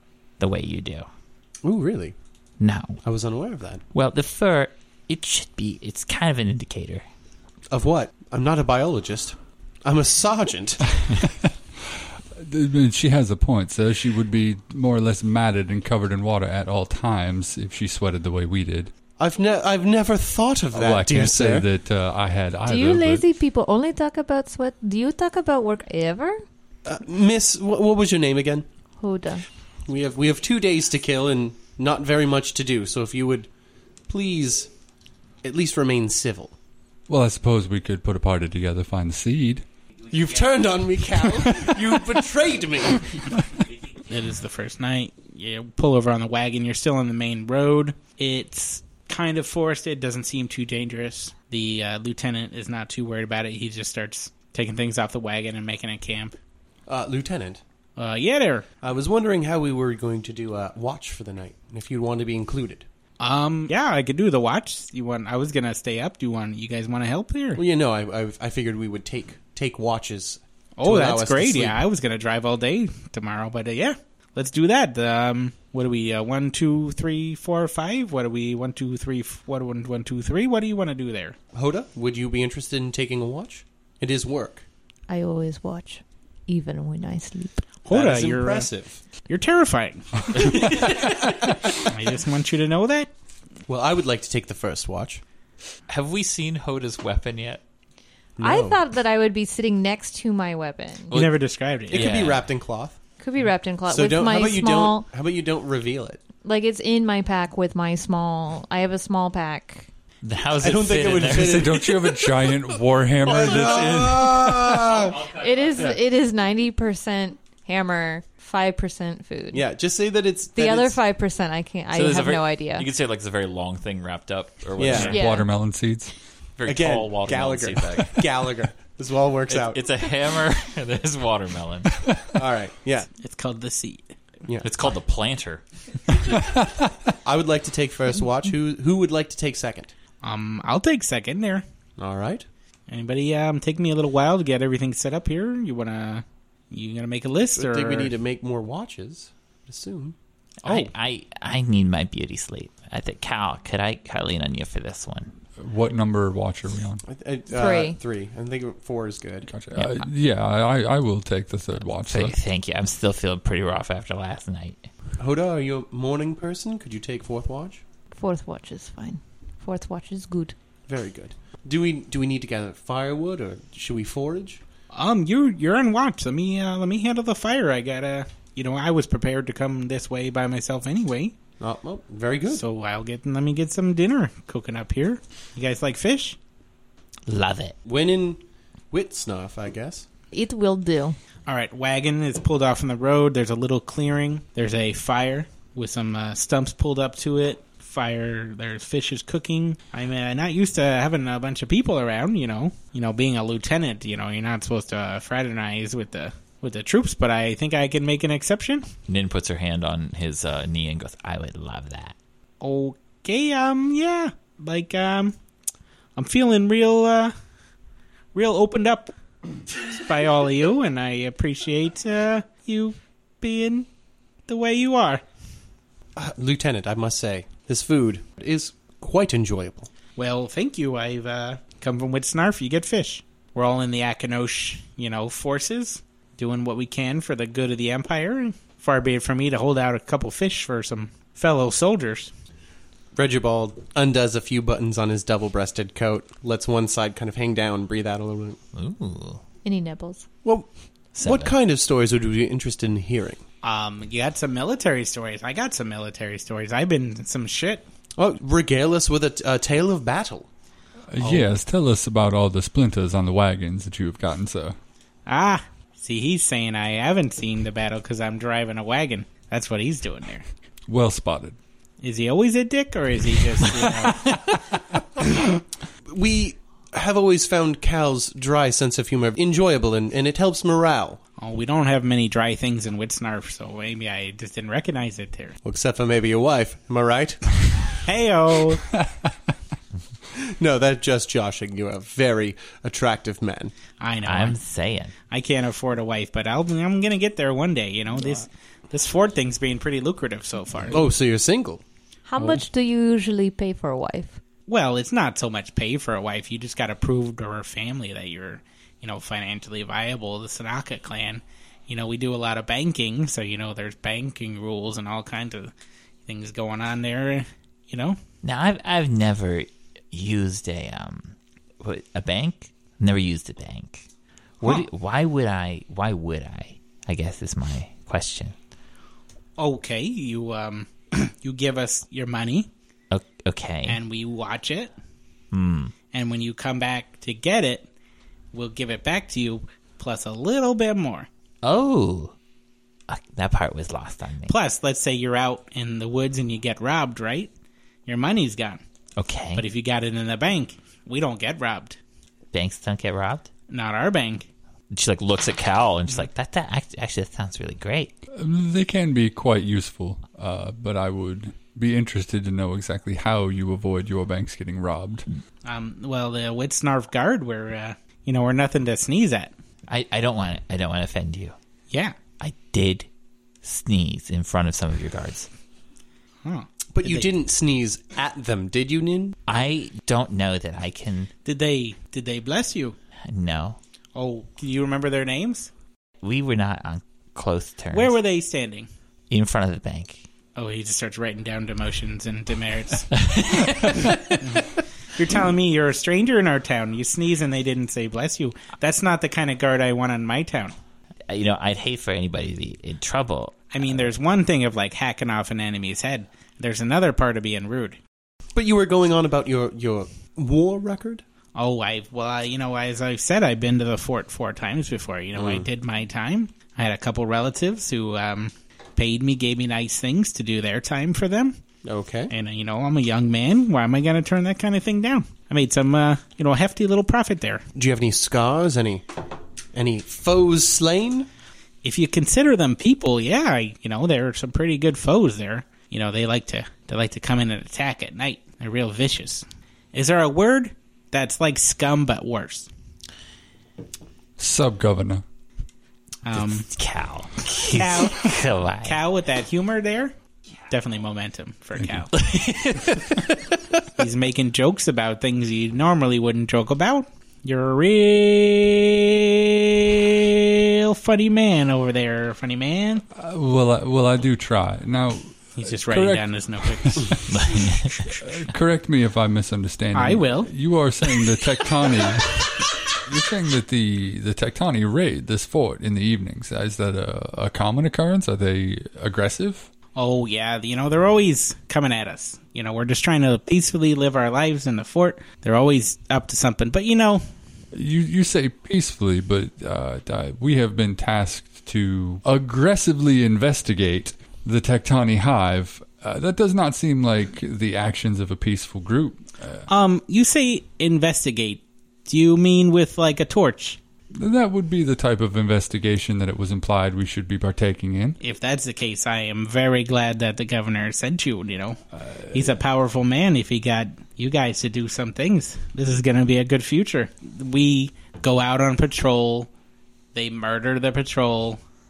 the way you do. Ooh, really? No. I was unaware of that. Well, the fur. It should be. It's kind of an indicator. Of what? I'm not a biologist. I'm a sergeant. I mean, She has a point, sir. She would be more or less matted and covered in water at all times if she sweated the way we did. I've ne- I've never thought of that, well, Oh, I dear can't sir. say that uh, I had either. Do you but- lazy people only talk about sweat? Do you talk about work ever? Uh, miss, wh- what was your name again? Huda. We have we have two days to kill and not very much to do. So if you would please at least remain civil. Well, I suppose we could put a party together, find the seed. You've turned on me, Cal. you betrayed me. It is the first night. You pull over on the wagon. You're still on the main road. It's kind of forested. Doesn't seem too dangerous. The uh, lieutenant is not too worried about it. He just starts taking things off the wagon and making a camp. Uh, Lieutenant, Uh, yeah, there. I was wondering how we were going to do a watch for the night, and if you'd want to be included. Um, yeah, I could do the watch. You want? I was gonna stay up. Do you want? You guys want to help here? Well, you know, I, I, I figured we would take take watches. to oh, allow that's us to great. sleep. Yeah, I was gonna drive all day tomorrow, but uh, yeah, let's do that. Um, what do we? Uh, one, two, three, four, five. What do we? One, two, three. f- What one, one, two, three. What do you want to do there? Hoda, would you be interested in taking a watch? It is work. I always watch, even when I sleep. Hoda, that is you're uh, impressive. you're terrifying. I just want you to know that. Well, I would like to take the first watch. Have we seen Hoda's weapon yet? I No. thought that I would be sitting next to my weapon. You never described it. It yet. could be wrapped in cloth. Could be wrapped in cloth So Uh, with don't. my How about you small. don't? How about you don't reveal it? Like it's in my pack with my small. I have a small pack. How's I it don't think fit it in would there? fit Say, in. don't you have a giant warhammer that's in? Ah! It is. It is ninety percent hammer, five percent food. Yeah, just say that it's The that other it's- five percent, I can't. So I there's a have very- no idea. You could say like it's a very long thing wrapped up, or Yeah. whatever. Yeah. Watermelon seeds. Very tall Again, watermelon Gallagher. seed bag. Gallagher. This all works out. It's a hammer. and There's watermelon. all right. Yeah. It's called the seed. It's called the planter. I would like to take first watch. Who who would like to take second? Um, I'll take second there. All right. Anybody? Um, take me a little while to get everything set up here. You wanna you gonna make a list I or think we need to make more watches. I assume. Oh. I, I I need my beauty sleep. I think Cal, could I, could I lean on you for this one? What number watch are we on? I, I, Three. Uh, three. I think four is good. Gotcha. Yeah, uh, yeah I, I will take the third watch. Thank, though. thank you. I'm still feeling pretty rough after last night. Hoda, are you a morning person? Could you take fourth watch? Fourth watch is fine. Fourth watch is good. Very good. Do we do we need to gather firewood or should we forage? Um, you you're on watch. Let me uh, let me handle the fire. I gotta. You know, I was prepared to come this way by myself anyway. Oh, well, very good. So I'll get let me get some dinner cooking up here. You guys like fish? Love it. when in wit snuff, I guess. It will do. All right, wagon is pulled off on the road. There's a little clearing. There's a fire with some uh, stumps pulled up to it. Fire. There's fish is cooking. I'm uh, not used to having a bunch of people around. You know, you know, being a lieutenant, you know, you're not supposed to fraternize with the with the troops. But I think I can make an exception. Nin puts her hand on his uh, knee and goes, "I would love that." okay um yeah like um i'm feeling real uh real opened up by all of you and i appreciate uh you being the way you are Uh, Lieutenant, I must say, this food is quite enjoyable. well thank you i've uh come from with snarf you get fish we're all in the akinosh you know forces doing what we can for the good of the empire far be it from me to hold out a couple fish for some fellow soldiers Regibald undoes a few buttons on his double-breasted coat, lets one side kind of hang down, breathe out a little bit. Ooh, Any nibbles? Well, Seven. what kind of stories would you be interested in hearing? Um, you got some military stories. I got some military stories. I've been some shit. Oh, regale us with a, t- a tale of battle. Uh, Yes, tell us about all the splinters on the wagons that you have gotten, sir. Ah, see, he's saying I haven't seen the battle because I'm driving a wagon. That's what he's doing there. Well spotted. Is he always a dick, or is he just? You know, We have always found Cal's dry sense of humor enjoyable, and, and it helps morale. oh, we don't have many dry things in Whitsnarf, so maybe I just didn't recognize it there. Well, except for maybe your wife. Am I right? Heyo, no, that's just joshing. You are very attractive men. I know I'm I'm, saying I can not afford a wife, but I'll, I'm gonna get there one day. You know this this Ford thing's being pretty lucrative so far. Oh, so you're single? Oh. How much do you usually pay for a wife? well, it's not so much pay for a wife. You just got to prove to her family that you're, you know, financially viable. The Sanaka clan, you know, we do a lot of banking, so you know, there's banking rules and all kinds of things going on there. You know, now, I've I've never used a um what- a bank. Never used a bank. What? do- why would I? Why would I? I guess is my question. okay, you um, you give us your money O- okay. and we watch it, and when you come back to get it, we'll give it back to you plus a little bit more. oh, Uh, that part was lost on me. Plus, let's say you're out in the woods and you get robbed, right? Your money's gone. Okay. But if you got it in the bank, we don't get robbed. banks don't get robbed. Not our bank. And she like looks at Cal Mm-hmm. and she's like, "That that act- actually that sounds really great." Um, They can be quite useful, uh, but I would be interested to know exactly how you avoid your banks getting robbed. Um, well, the Whitsnarf Guard, we're, uh, you know, we're nothing to sneeze at. I, I don't want to, I don't want to offend you. Yeah. I did sneeze in front of some of your guards. Huh. But you didn't sneeze at them, did you, Nin? I don't know that I can. Did they, did they bless you? No, Oh, do you remember their names? we were not on close turns. Where were they standing? in front of the bank? Oh, he just starts writing down demotions and demerits. you're telling me you're a stranger in our town. You sneeze and they didn't say bless you. That's not the kind of guard I want on my town. Uh, You know, I'd hate for anybody to be in trouble. I mean, there's one thing of like hacking off an enemy's head. There's another part of being rude. But you were going on about your your war record. Oh, I well, I, you know, as I've said, I've been to the fort four times before. You know, I did my time. I had a couple relatives who um, paid me, gave me nice things to do their time for them. Okay. And uh, you know, I'm a young man. Why am I going to turn that kind of thing down? I made some, uh, you know, hefty little profit there. Do you have any scars? Any any foes slain? If you consider them people, yeah, I, you know, there are some pretty good foes there. You know, they like to they like to come in and attack at night. They're real vicious. Is there a word that's like scum but worse? Sub governor. Um, Cow. cow, Come on. cow with that humor there. Definitely momentum for a cow. He's making jokes about things you normally wouldn't joke about. You're a real funny man over there, funny man. Uh, well, I, well, I do try. Now, He's just writing Correct. down his notebooks. correct me if I misunderstand. I you. will. You are saying the Tectani. you're saying that the the Tectani raid this fort in the evenings. Is that a, a common occurrence? Are they aggressive? oh yeah, you know they're always coming at us. You know we're just trying to peacefully live our lives in the fort. They're always up to something, but you know You you say peacefully, but uh, uh, we have been tasked to aggressively investigate the Tectani hive. Uh, that does not seem like the actions of a peaceful group. Um, you say investigate. Do you mean with like a torch? That would be the type of investigation that it was implied we should be partaking in. If that's the case, I am very glad that the governor sent you. You know, he's a powerful man. If he got you guys to do some things, this is going to be a good future. We go out on patrol. They murder the patrol.